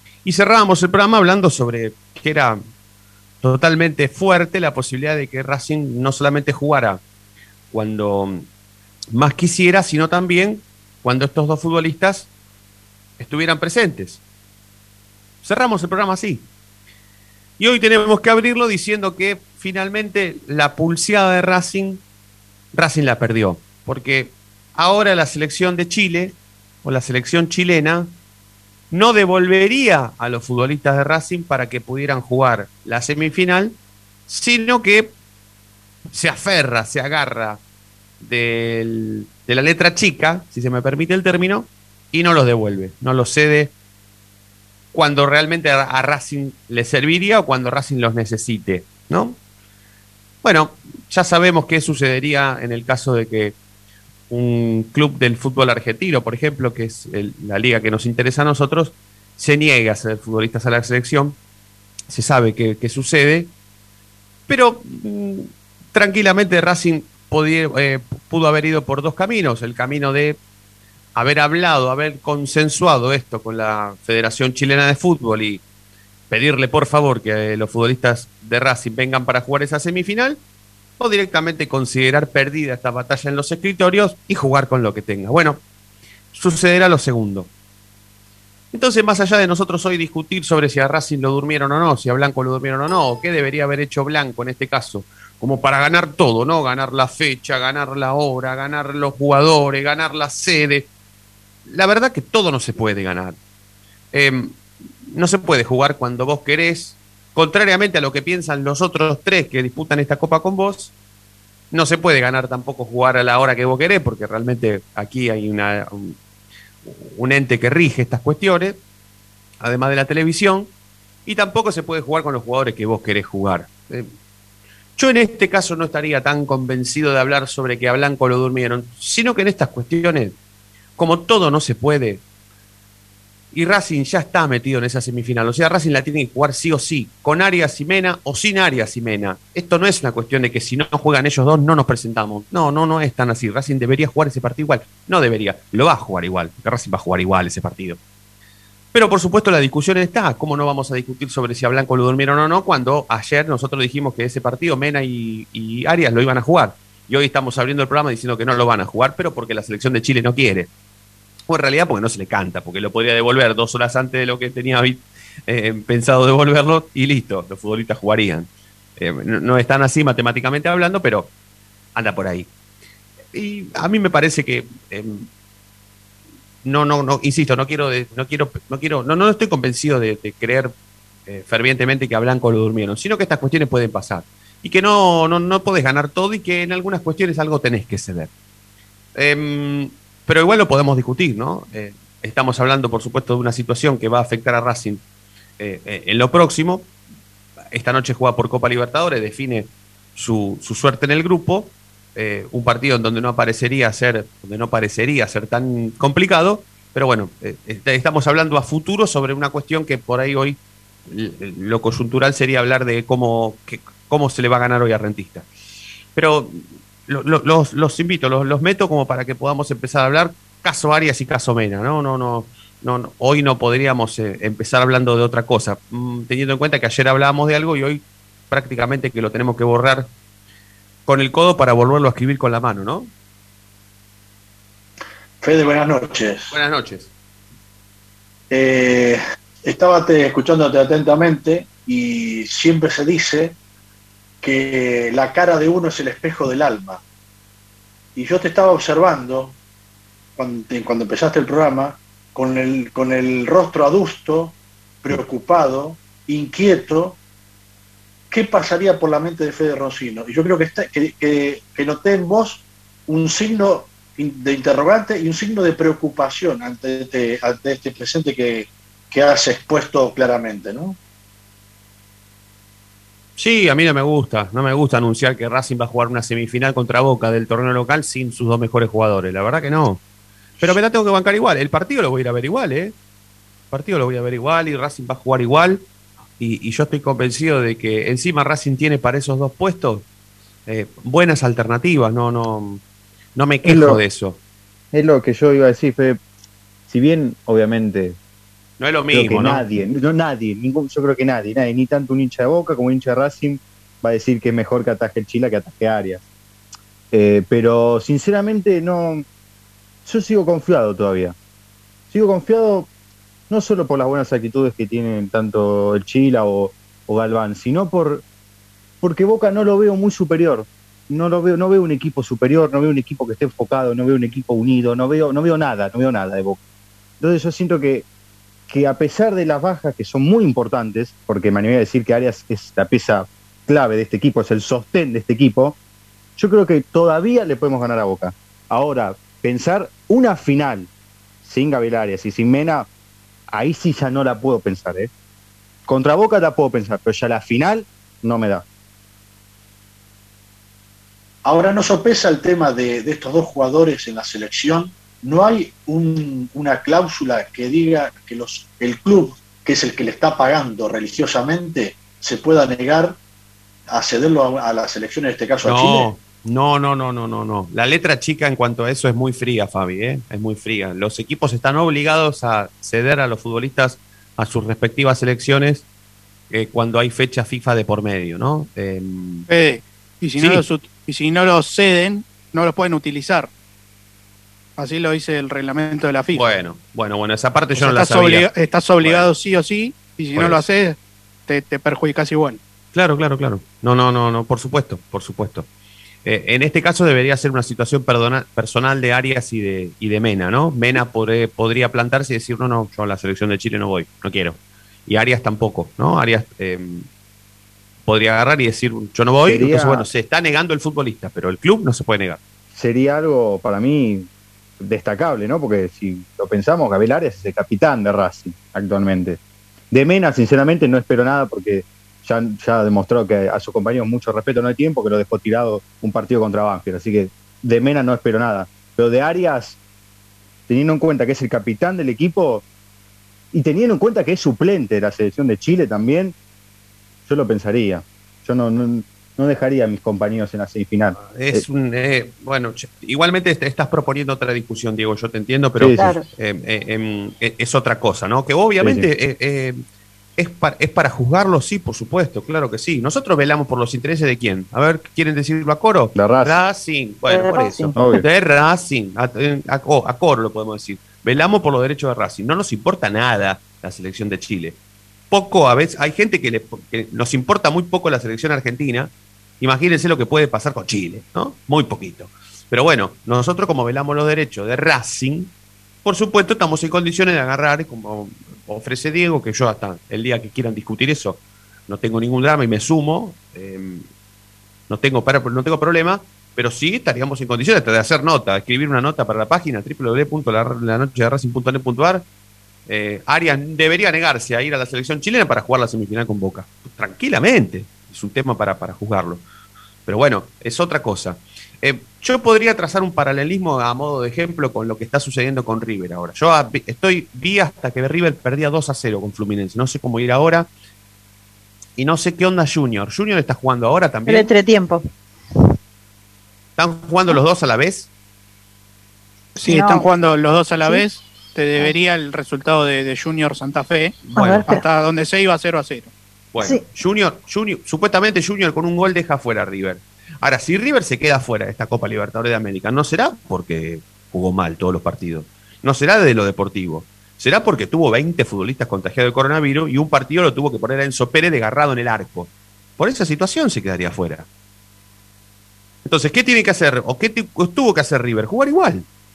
Y cerrábamos el programa hablando sobre que era totalmente fuerte la posibilidad de que Racing no solamente jugara cuando más quisiera, sino también cuando estos dos futbolistas estuvieran presentes. Cerramos el programa así. Y hoy tenemos que abrirlo diciendo que finalmente la pulseada de Racing, Racing la perdió. Porque ahora la selección de Chile o la selección chilena no devolvería a los futbolistas de Racing para que pudieran jugar la semifinal, sino que se aferra, se agarra del- de la letra chica, si se me permite el término, y no los devuelve, no los cede cuando realmente a, Racing le serviría o cuando Racing los necesite, ¿no? Bueno, ya sabemos qué sucedería en el caso de que un club del fútbol argentino, por ejemplo, que es la liga que nos interesa a nosotros, se niegue a ser futbolistas a la selección. Se sabe qué qué sucede, pero mm, tranquilamente Racing podía- eh, pudo haber ido por dos caminos. El camino de haber hablado, haber consensuado esto con la Federación Chilena de Fútbol y pedirle por favor que eh, los futbolistas de Racing vengan para jugar esa semifinal, o directamente considerar perdida esta batalla en los escritorios y jugar con lo que tenga. Bueno, sucederá lo segundo. Entonces, más allá de nosotros hoy discutir sobre si a Racing lo durmieron o no, si a Blanco lo durmieron o no, o qué debería haber hecho Blanco en este caso, como para ganar todo, ¿no? Ganar la fecha, ganar la hora, ganar los jugadores, ganar la sede. La verdad que todo no se puede ganar. Eh, no se puede jugar cuando vos querés, contrariamente a lo que piensan los otros tres que disputan esta copa con vos, no se puede ganar tampoco jugar a la hora que vos querés, porque realmente aquí hay una, un, ente que rige estas cuestiones, además de la televisión, y tampoco se puede jugar con los jugadores que vos querés jugar. Eh, yo en este caso no estaría tan convencido de hablar sobre que a Blanco lo durmieron, sino que en estas cuestiones, como todo no se puede, y Racing ya está metido en esa semifinal. O sea, Racing la tiene que jugar sí o sí, con Arias y Mena o sin Arias y Mena. Esto no es una cuestión de que si no juegan ellos dos no nos presentamos. No, no, no es tan así. Racing debería jugar ese partido igual. No debería, lo va a jugar igual. Racing va a jugar igual ese partido. Pero por supuesto la discusión está. ¿Cómo no vamos a discutir sobre si a Blanco lo durmieron o no cuando ayer nosotros dijimos que ese partido Mena y, y Arias lo iban a jugar? Y hoy estamos abriendo el programa diciendo que no lo van a jugar, pero porque la selección de Chile no quiere o en realidad porque no se le canta, porque lo podría devolver dos horas antes de lo que tenía eh, pensado devolverlo y listo, los futbolistas jugarían. Eh, no, están así matemáticamente hablando, pero anda por ahí. Y a mí me parece que em, no, no, no, insisto, no quiero, no quiero, no quiero, no, no estoy convencido de, creer eh, fervientemente que a Blanco lo durmieron, sino que estas cuestiones pueden pasar y que no, no, no podés ganar todo y que en algunas cuestiones algo tenés que ceder. Em, pero igual lo podemos discutir, ¿no? Eh, estamos hablando, por supuesto, de una situación que va a afectar a Racing eh, en lo próximo. Esta noche juega por Copa Libertadores, define su, su suerte en el grupo eh, un partido en donde no aparecería ser, donde no parecería ser tan complicado, pero bueno, eh, estamos hablando a futuro sobre una cuestión que por ahí hoy lo coyuntural sería hablar de cómo, cómo se le va a ganar hoy a Rentista. Pero los, invito, los, meto como para que podamos empezar a hablar caso Arias y caso Mena, ¿no? No, no, no, hoy no podríamos eh, empezar hablando de otra cosa, mm, teniendo en cuenta que ayer hablábamos de algo y hoy prácticamente que lo tenemos que borrar con el codo para volverlo a escribir con la mano, ¿no? Fede, buenas noches. Buenas noches. Eh, estaba escuchándote atentamente y siempre se dice que la cara de uno es el espejo del alma. Y yo te estaba observando cuando, empezaste el programa con el, con el rostro adusto, preocupado, inquieto, qué pasaría por la mente de Fede Roncino. Y yo creo que, está, que, que, noté en vos un signo de interrogante y un signo de preocupación ante este, ante este presente que, que has expuesto claramente, ¿no? Sí, a mí no me gusta, no me gusta anunciar que Racing va a jugar una semifinal contra Boca del torneo local sin sus dos mejores jugadores, la verdad que no. Pero me la tengo que bancar igual, el partido lo voy a ir a ver igual, ¿eh? El partido lo voy a ver igual y Racing va a jugar igual y, yo estoy convencido de que encima Racing tiene para esos dos puestos eh, buenas alternativas, no, no, no me quejo de eso. Es lo que yo iba a decir, Fede. Si bien, obviamente. No es lo mismo, ¿no? Nadie, no, nadie, ningún, yo creo que nadie, nadie, ni tanto un hincha de boca como un hincha de Racing va a decir que es mejor que ataje el Chila que ataje Arias. Eh, pero sinceramente no. Yo sigo confiado todavía. Sigo confiado no solo por las buenas actitudes que tienen tanto el Chila o, Galván, sino por porque Boca no lo veo muy superior. No lo veo, no veo un equipo superior, no veo un equipo que esté enfocado, no veo un equipo unido, no veo, no veo nada, no veo nada de Boca. Entonces yo siento que, que a pesar de las bajas que son muy importantes, porque me animé a decir que Arias es la pieza clave de este equipo, es el sostén de este equipo, yo creo que todavía le podemos ganar a Boca. Ahora, pensar una final sin Gabriel Arias y sin Mena, ahí sí ya no la puedo pensar, ¿eh? Contra Boca la puedo pensar, pero ya la final no me da. Ahora no sopesa el tema de, estos dos jugadores en la selección. ¿No hay una cláusula que diga que los, el club, que es el que le está pagando religiosamente, se pueda negar a cederlo a, la selección, en este caso a Chile? No, no, no, no, no, no. La letra chica en cuanto a eso es muy fría, Fabi, ¿eh? es muy fría. Los equipos están obligados a ceder a los futbolistas a sus respectivas selecciones eh, cuando hay fecha FIFA de por medio, ¿no? Em, y, si no los, y si no los ceden, no los pueden utilizar. Así lo dice el reglamento de la FIFA. Bueno, bueno, bueno, esa parte yo no la sabía. estás obligado sí o sí, y si no lo haces, te, te perjudicas igual. Claro, claro, claro. No, no, no, no, por supuesto, por supuesto. Eh, en este caso debería ser una situación personal de Arias y de, y de Mena, ¿no? Mena podría plantarse y decir, no, no, yo a la selección de Chile no voy, no quiero. Y Arias tampoco, ¿no? Arias em, podría agarrar y decir, yo no voy. Entonces, bueno, se está negando el futbolista, pero el club no se puede negar. Sería algo para mí destacable, ¿no? Porque si lo pensamos, Gabriel Arias es el capitán de Racing actualmente. De Mena, sinceramente, no espero nada porque ya, ya demostró que a sus compañeros mucho respeto no hay tiempo, que lo dejó tirado un partido contra Banfield. Así que de Mena no espero nada. Pero de Arias, teniendo en cuenta que es el capitán del equipo y teniendo en cuenta que es suplente de la selección de Chile también, yo lo pensaría. Yo no, no, dejaría a mis compañeros en la semifinal. Es eh, un, eh, bueno, igualmente estás proponiendo otra discusión, Diego, yo te entiendo, pero eh, em, es otra cosa, ¿no? Que obviamente ¿Es para, ¿Es para juzgarlo? Sí, por supuesto, claro que sí. Nosotros velamos por los intereses de quién. A ver, ¿quieren decirlo a coro? La Racing. Bueno, por eso. De Racing. A, coro lo podemos decir. Velamos por los derechos de Racing. No nos importa nada la selección de Chile. poco a veces, hay gente que, le, que nos importa muy poco la selección argentina, imagínense lo que puede pasar con Chile, ¿no? Muy poquito. Pero bueno, nosotros como velamos los derechos de Racing, por supuesto estamos en condiciones de agarrar, como ofrece Diego, que yo hasta el día que quieran discutir eso, no tengo ningún drama y me sumo, eh, no, tengo no tengo problema, pero sí estaríamos en condiciones de hacer nota, escribir una nota para la página www.lanochederacing.net.ar. Eh, Arias debería negarse a ir a la selección chilena para jugar la semifinal con Boca. Tranquilamente, es un tema para, para juzgarlo. Pero bueno, es otra cosa. Eh, yo podría trazar un paralelismo a modo de ejemplo con lo que está sucediendo con River ahora. Yo estoy, vi hasta que River perdía 2 a 0 con Fluminense. No sé cómo ir ahora. Y no sé qué onda Junior. Junior está jugando ahora también. El entretiempo. ¿Están jugando los dos a la vez? Sí, No. están jugando los dos a la Sí. vez. Te debería el resultado de, de Junior Santa Fe. Bueno, ver, Hasta donde se iba 0 a 0. Bueno, Sí. Junior, Junior, supuestamente Junior con un gol deja fuera a River. Ahora, si River se queda fuera de esta Copa Libertadores de América, no será porque jugó mal todos los partidos. No será de lo deportivo. Será porque tuvo 20 futbolistas contagiados de coronavirus y un partido lo tuvo que poner a Enzo Pérez desgarrado en el arco. Por esa situación se quedaría fuera. Entonces, ¿qué tiene que hacer? ¿O qué tu- tuvo que hacer River? Jugar igual.